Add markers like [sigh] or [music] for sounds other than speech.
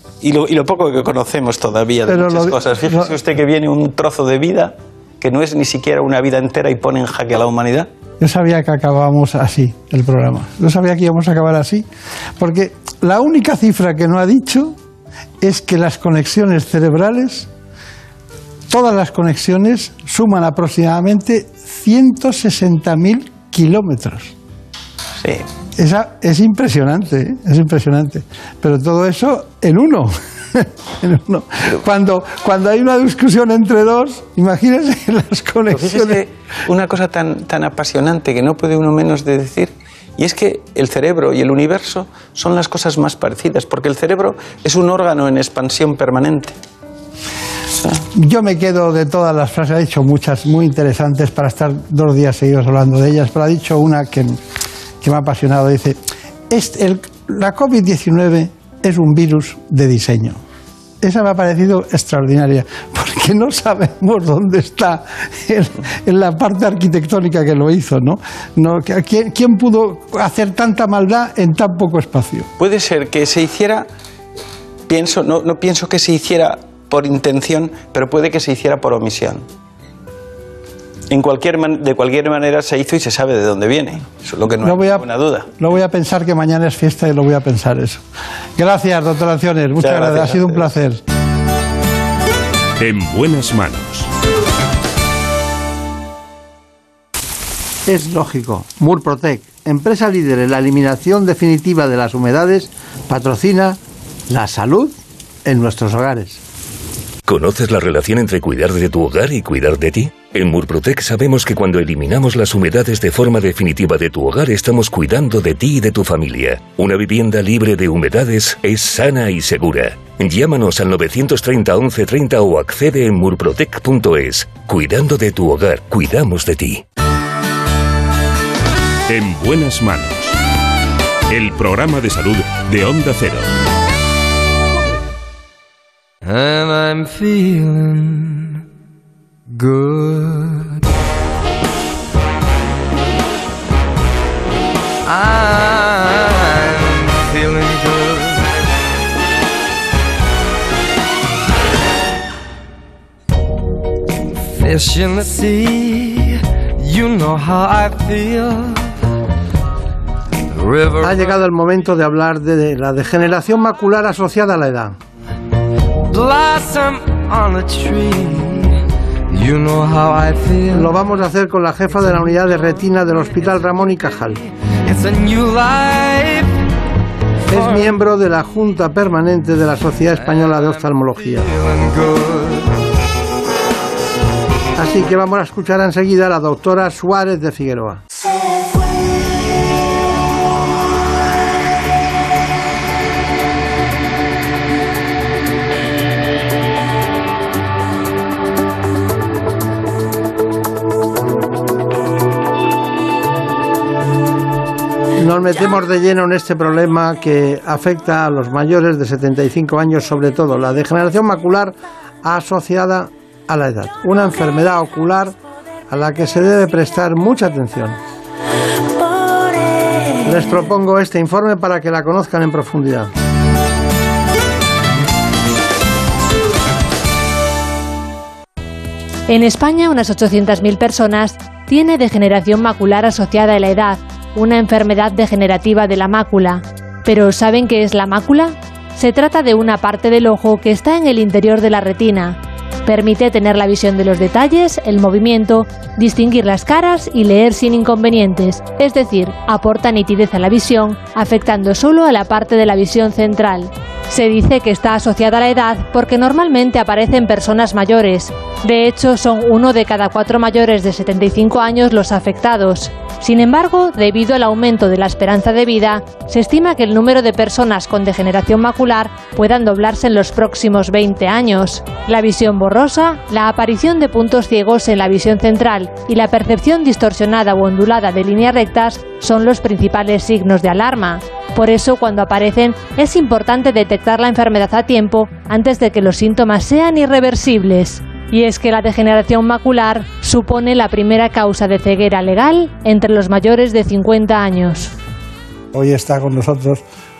Y lo, y lo poco que conocemos todavía de Pero muchas lo- cosas. Fíjese usted que viene un trozo de vida que no es ni siquiera una vida entera y pone en jaque a la humanidad. Yo sabía que acabábamos así el programa. Yo sabía que íbamos a acabar así. Porque la única cifra que no ha dicho es que las conexiones cerebrales, todas las conexiones, suman aproximadamente 160.000 kilómetros. Sí. Esa, es impresionante, ¿eh? es impresionante. Pero todo eso en uno. [laughs] Cuando, cuando hay una discusión entre dos, imagínense [laughs] las conexiones. una cosa tan, tan apasionante que no puede uno menos de decir, y es que el cerebro y el universo son las cosas más parecidas, porque el cerebro es un órgano en expansión permanente. Yo me quedo de todas las frases, ha dicho muchas muy interesantes para estar dos días seguidos hablando de ellas, pero ha dicho una que, que me ha apasionado. Dice, "Este- el- la COVID-19 es un virus de diseño. Esa me ha parecido extraordinaria, [laughs] porque no sabemos dónde está en, la parte arquitectónica que lo hizo, ¿no? no que- ¿quién, quién pudo hacer tanta maldad en tan poco espacio? Puede ser que se hiciera, pienso, no, no pienso que se hiciera por intención, pero puede que se hiciera por omisión. En cualquier man- de cualquier manera se hizo y se sabe de dónde viene. Eso es lo que no Lo hay voy a- ninguna duda. Lo voy a pensar que mañana es fiesta y lo voy a pensar eso. Gracias, doctor Anciones. Muchas, gracias. gracias Ha sido a un placer. En buenas manos. Es lógico. Murprotec, empresa líder en la eliminación definitiva de las humedades, patrocina la salud en nuestros hogares. ¿Conoces la relación entre cuidar de tu hogar y cuidar de ti? En Murprotec sabemos que cuando eliminamos las humedades de forma definitiva de tu hogar estamos cuidando de ti y de tu familia. Una vivienda libre de humedades es sana y segura. Llámanos al 930 1130 o accede en murprotec.es. Cuidando de tu hogar, cuidamos de ti. En buenas manos. El programa de salud de Onda Cero. And I'm feeling good. I'm feeling good. Fish in the sea, you know how I feel. Ha llegado el momento de hablar de, de la degeneración macular asociada a la edad. blossom on a tree. You know how I feel. Lo vamos a hacer con la jefa de la unidad de retina del Hospital Ramón y Cajal. It's a new life. Es miembro de la Junta Permanente de la Sociedad Española de Oftalmología. Feeling good. Así que vamos a escuchar enseguida a la doctora Suárez de Figueroa. Nos metemos de lleno en este problema que afecta a los mayores de 75 años, sobre todo la degeneración macular asociada a la edad, una enfermedad ocular a la que se debe prestar mucha atención. Les propongo este informe para que la conozcan en profundidad. En España, unas 800.000 personas tiene degeneración macular asociada a la edad una enfermedad degenerativa de la mácula. Pero ¿saben qué es la mácula? Se trata de una parte del ojo que está en el interior de la retina. Permite tener la visión de los detalles, el movimiento, distinguir las caras y leer sin inconvenientes, es decir, aporta nitidez a la visión, afectando solo a la parte de la visión central. Se dice que está asociada a la edad porque normalmente aparece en personas mayores. De hecho, son uno de cada cuatro mayores de 75 años los afectados. Sin embargo, debido al aumento de la esperanza de vida, se estima que el número de personas con degeneración macular puedan doblarse en los próximos 20 años. La visión borrosa, la aparición de puntos ciegos en la visión central y la percepción distorsionada o ondulada de líneas rectas son los principales signos de alarma. Por eso, cuando aparecen, es importante detectar la enfermedad a tiempo antes de que los síntomas sean irreversibles. Y es que la degeneración macular supone la primera causa de ceguera legal entre los mayores de 50 años. Hoy está con nosotros